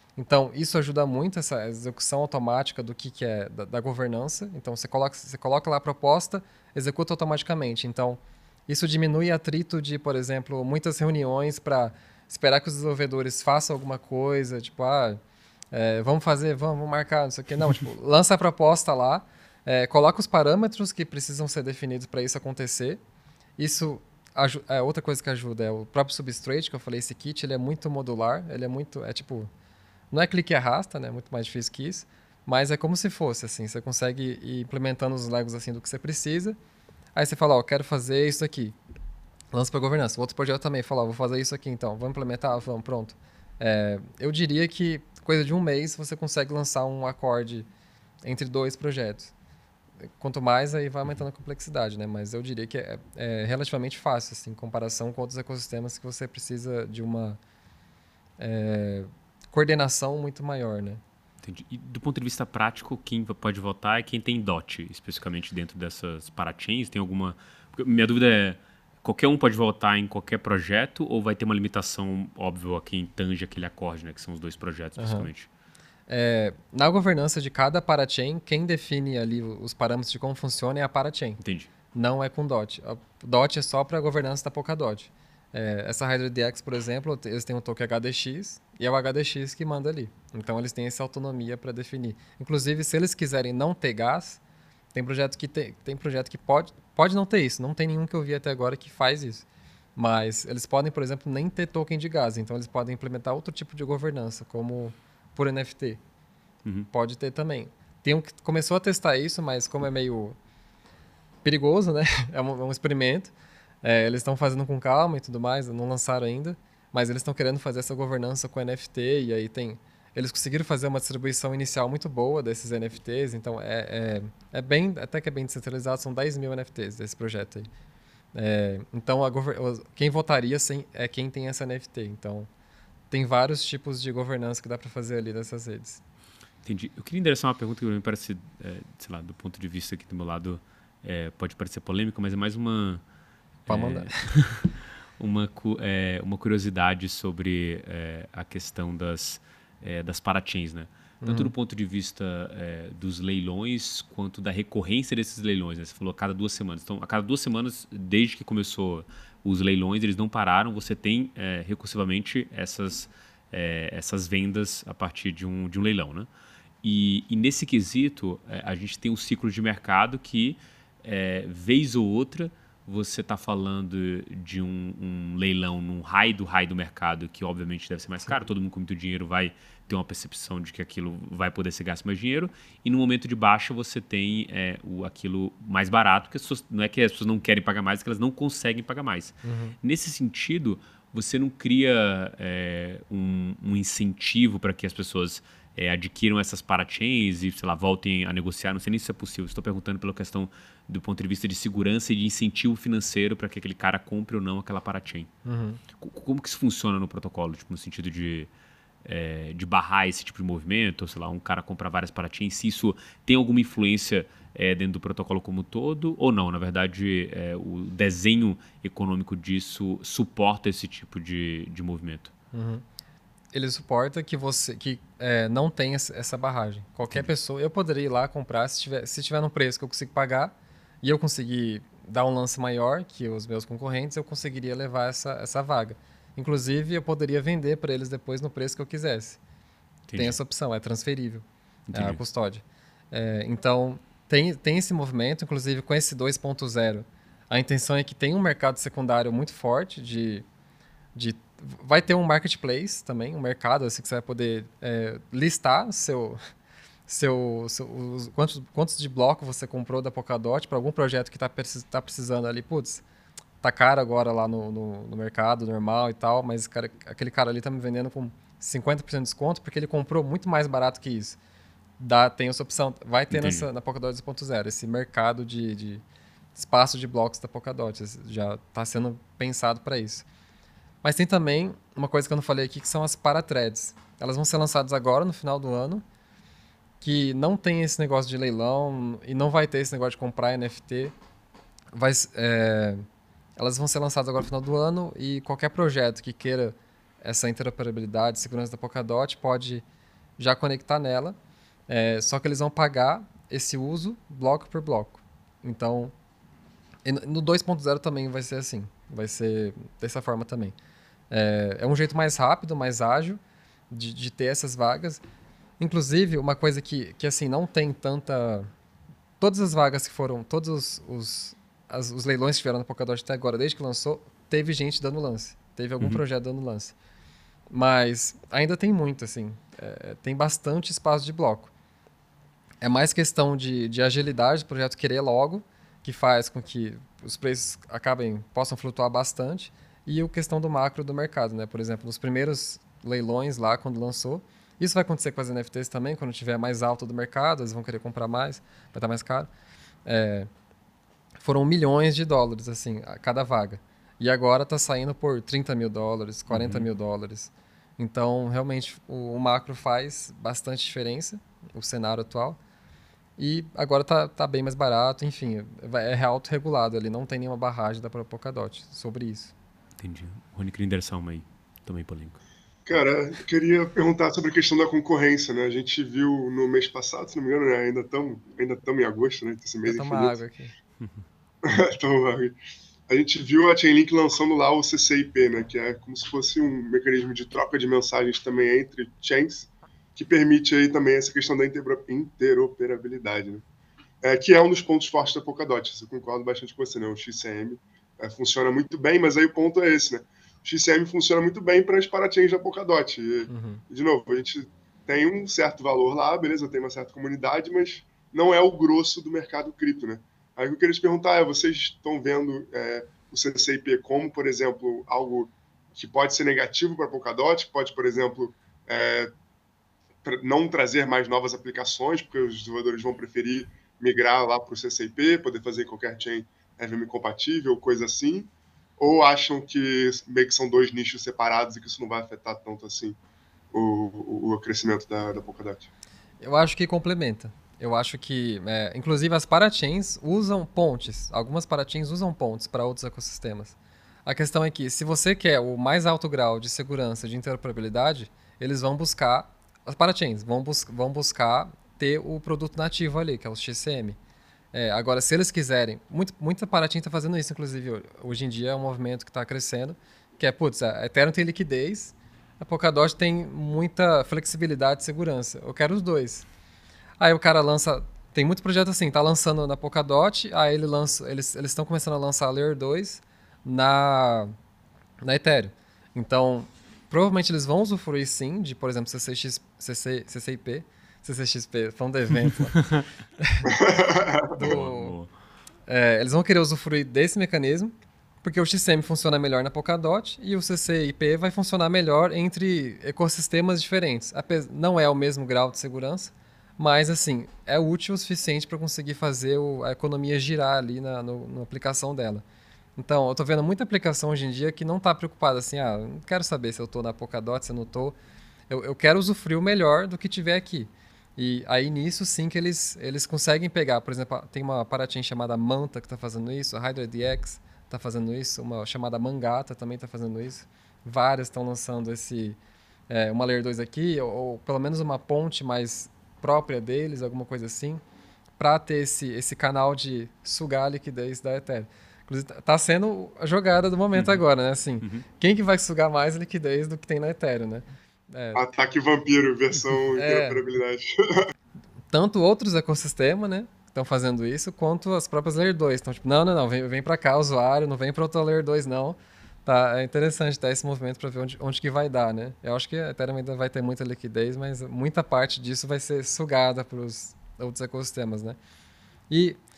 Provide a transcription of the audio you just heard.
Então, isso ajuda muito essa execução automática do que, que é da, da, governança. Então, você coloca, você coloca lá a proposta, executa automaticamente. Então, isso diminui atrito de, por exemplo, muitas reuniões para esperar que os desenvolvedores façam alguma coisa, tipo, ah, é, vamos fazer, vamos, vamos, marcar, não sei o quê. Não, tipo, lança a proposta lá, é, coloca os parâmetros que precisam ser definidos para isso acontecer. Isso é outra coisa que ajuda é o próprio substrate que eu falei, esse kit, ele é muito modular, ele é muito, é tipo, não é clique e arrasta, né? Muito mais difícil que isso, mas é como se fosse assim, você consegue ir implementando os legos assim do que você precisa. Aí você fala, ó, quero fazer isso aqui. Lança para governança. O outro projeto também fala, ó, vou fazer isso aqui então. Vamos implementar? Vamos, pronto. É, eu diria que coisa de um mês você consegue lançar um acorde entre dois projetos. Quanto mais, aí vai aumentando a complexidade, né? Mas eu diria que é, é relativamente fácil, assim, em comparação com outros ecossistemas que você precisa de uma é, coordenação muito maior, né? Entendi. E do ponto de vista prático, quem pode votar é quem tem DOT, especificamente dentro dessas parachains? Tem alguma... Minha dúvida é, qualquer um pode votar em qualquer projeto ou vai ter uma limitação, óbvio, a quem tange aquele acorde, né? Que são os dois projetos, uhum. especificamente. É, na governança de cada parachain, quem define ali os parâmetros de como funciona é a parachain. Entendi. Não é com DOT. A DOT é só para a governança da Polkadot. É, essa HydroDX, por exemplo, eles têm um token HDX e é o HDX que manda ali. Então eles têm essa autonomia para definir. Inclusive, se eles quiserem não ter gás, tem projeto que tem, tem projeto que pode, pode não ter isso. Não tem nenhum que eu vi até agora que faz isso. Mas eles podem, por exemplo, nem ter token de gás. Então eles podem implementar outro tipo de governança, como por NFT. Uhum. Pode ter também. Tem um que começou a testar isso, mas como é meio perigoso, né? É um, é um experimento. É, eles estão fazendo com calma e tudo mais, não lançaram ainda, mas eles estão querendo fazer essa governança com NFT e aí tem eles conseguiram fazer uma distribuição inicial muito boa desses NFTs, então é, é, é bem, até que é bem descentralizado, são 10 mil NFTs desse projeto aí. É, então, a, quem votaria sem, é quem tem essa NFT. Então, tem vários tipos de governança que dá para fazer ali nessas redes. Entendi. Eu queria endereçar uma pergunta que me parece, é, sei lá, do ponto de vista aqui do meu lado, é, pode parecer polêmica, mas é mais uma Pode mandar. uma, é, uma curiosidade sobre é, a questão das, é, das parachains, né? Tanto uhum. do ponto de vista é, dos leilões, quanto da recorrência desses leilões. Né? Você falou a cada duas semanas. Então, a cada duas semanas, desde que começou os leilões, eles não pararam. Você tem é, recursivamente essas, é, essas vendas a partir de um, de um leilão, né? E, e nesse quesito, é, a gente tem um ciclo de mercado que, é, vez ou outra, você está falando de um, um, leilão num raio do raio do mercado, que obviamente deve ser mais caro, todo mundo com muito dinheiro vai ter uma percepção de que aquilo vai poder ser gasto mais dinheiro, e no momento de baixa você tem é, o, aquilo mais barato, porque pessoas, não é que as pessoas não querem pagar mais, é que elas não conseguem pagar mais. Uhum. Nesse sentido, você não cria é, um, um incentivo para que as pessoas é, adquiram essas parachains e, sei lá, voltem a negociar. Não sei nem se isso é possível. Estou perguntando pela questão do ponto de vista de segurança e de incentivo financeiro para que aquele cara compre ou não aquela parachain. Uhum. Como que isso funciona no protocolo? Tipo, no sentido de, é, de barrar esse tipo de movimento? Ou, sei lá, um cara compra várias parachains. Se isso tem alguma influência é, dentro do protocolo como um todo ou não? Na verdade, é, o desenho econômico disso suporta esse tipo de, de movimento. Uhum ele suporta que você que é, não tenha essa barragem. Qualquer pessoa, eu poderia ir lá comprar se tiver, se tiver no preço que eu consigo pagar e eu conseguir dar um lance maior que os meus concorrentes, eu conseguiria levar essa, essa vaga. Inclusive, eu poderia vender para eles depois no preço que eu quisesse. Entendi. Tem essa opção, é transferível é a custódia. É, então, tem, tem esse movimento, inclusive com esse 2.0. A intenção é que tenha um mercado secundário muito forte de, de vai ter um marketplace também, um mercado assim que você vai poder é, listar seu, seu, seu os, quantos, quantos de bloco você comprou da Polkadot para algum projeto que está tá precisando ali, putz, tá caro agora lá no, no, no, mercado normal e tal, mas cara, aquele cara ali está me vendendo com 50% de desconto porque ele comprou muito mais barato que isso. Dá, tem essa opção, vai ter nessa, na Polkadot 2.0 esse mercado de, de espaço de blocos da Polkadot, já está sendo pensado para isso. Mas tem também uma coisa que eu não falei aqui, que são as parathreads. Elas vão ser lançadas agora, no final do ano. que não tem esse negócio de leilão e não vai ter esse negócio de comprar NFT. Vai, é, elas vão ser lançadas agora no final do ano e qualquer projeto que queira essa interoperabilidade, segurança da Polkadot, pode já conectar nela. É, só que eles vão pagar esse uso bloco por bloco. Então, no 2.0 também vai ser assim. Vai ser dessa forma também. É, é um jeito mais rápido, mais ágil de, de, ter essas vagas. Inclusive, uma coisa que, que assim, não tem tanta... Todas as vagas que foram... Todos os, os, as, os leilões que tiveram na Polkadot até agora, desde que lançou, teve gente dando lance. Teve algum uhum. projeto dando lance. Mas ainda tem muito, assim. É, tem bastante espaço de bloco. É mais questão de, de agilidade do projeto querer logo, que faz com que os preços acabem possam flutuar bastante e a questão do macro do mercado, né? Por exemplo, nos primeiros leilões lá quando lançou, isso vai acontecer com as NFTs também, quando tiver mais alto do mercado, eles vão querer comprar mais, vai estar mais caro. É, foram milhões de dólares assim a cada vaga e agora está saindo por 30 mil dólares, 40 uhum. mil dólares. Então, realmente, o, o macro faz bastante diferença, o cenário atual. E agora tá, tá bem mais barato, enfim, é autorregulado ali, não tem nenhuma barragem da própria Polkadot sobre isso. Entendi. Rony Grindersalm aí, também polêmico. Cara, eu queria perguntar sobre a questão da concorrência, né? A gente viu no mês passado, se não me engano, né? ainda estamos ainda em agosto, né? Esse mês infinito. água aqui. Toma água. A gente viu a Chainlink lançando lá o CCIP, né? Que é como se fosse um mecanismo de troca de mensagens também entre chains que permite aí também essa questão da interoperabilidade, né? É, que é um dos pontos fortes da Polkadot. Eu concordo bastante com você, né? O XCM é, funciona muito bem, mas aí o ponto é esse, né? O XCM funciona muito bem para as parachains da Polkadot. E, uhum. de novo, a gente tem um certo valor lá, beleza, tem uma certa comunidade, mas não é o grosso do mercado cripto, né? Aí o que eu queria te perguntar é, vocês estão vendo é, o CCIP como, por exemplo, algo que pode ser negativo para a Polkadot, pode, por exemplo, é, não trazer mais novas aplicações, porque os desenvolvedores vão preferir migrar lá para o CCIP, poder fazer qualquer chain RVM compatível, coisa assim, ou acham que meio que são dois nichos separados e que isso não vai afetar tanto assim o, o, o crescimento da, da Polkadot? Eu acho que complementa. Eu acho que, é, inclusive, as parachains usam pontes. Algumas parachains usam pontes para outros ecossistemas. A questão é que, se você quer o mais alto grau de segurança de interoperabilidade, eles vão buscar as parachains vão, bus vão buscar ter o produto nativo ali, que é o XCM. É, agora, se eles quiserem, muito, muita parachain está fazendo isso, inclusive, hoje em dia é um movimento que está crescendo, que é, putz, a Ethereum tem liquidez, a Polkadot tem muita flexibilidade e segurança. Eu quero os dois. Aí o cara lança, tem muito projeto assim, tá lançando na Polkadot, aí ele lança, eles estão começando a lançar a Layer 2 na, na Ethereum. Então, Provavelmente eles vão usufruir sim de, por exemplo, CCX, CC, CCIP, CCXP, falando do evento. do, é, eles vão querer usufruir desse mecanismo, porque o XCM funciona melhor na Polkadot e o CCIP vai funcionar melhor entre ecossistemas diferentes. Não é o mesmo grau de segurança, mas assim, é útil o suficiente para conseguir fazer o, a economia girar ali na, no, na aplicação dela. Então, eu estou vendo muita aplicação hoje em dia que não está preocupada assim, ah, não quero saber se eu estou na Polkadot, se eu não estou. Eu, eu quero usufruir o melhor do que tiver aqui. E aí nisso sim que eles, eles conseguem pegar. Por exemplo, tem uma parachain chamada Manta que está fazendo isso, a HydroDX está fazendo isso, uma chamada Mangata também está fazendo isso. Várias estão lançando esse é, uma Layer 2 aqui, ou, ou, pelo menos uma ponte mais própria deles, alguma coisa assim, para ter esse, esse canal de sugar a liquidez da Ethereum. Inclusive, tá sendo a jogada do momento uhum. agora, né? Assim, uhum. quem que vai sugar mais liquidez do que tem na Ethereum, né? É. Ataque vampiro, versão é. interoperabilidade. Tanto outros ecossistemas, né? Estão fazendo isso, quanto as próprias Layer 2. Então, tipo, não, não, não, vem, vem para cá, usuário, não vem para outra Layer 2, não. Tá, é interessante ter esse movimento para ver onde, onde que vai dar, né? Eu acho que a Ethereum ainda vai ter muita liquidez, mas muita parte disso vai ser sugada para os outros ecossistemas, né? E,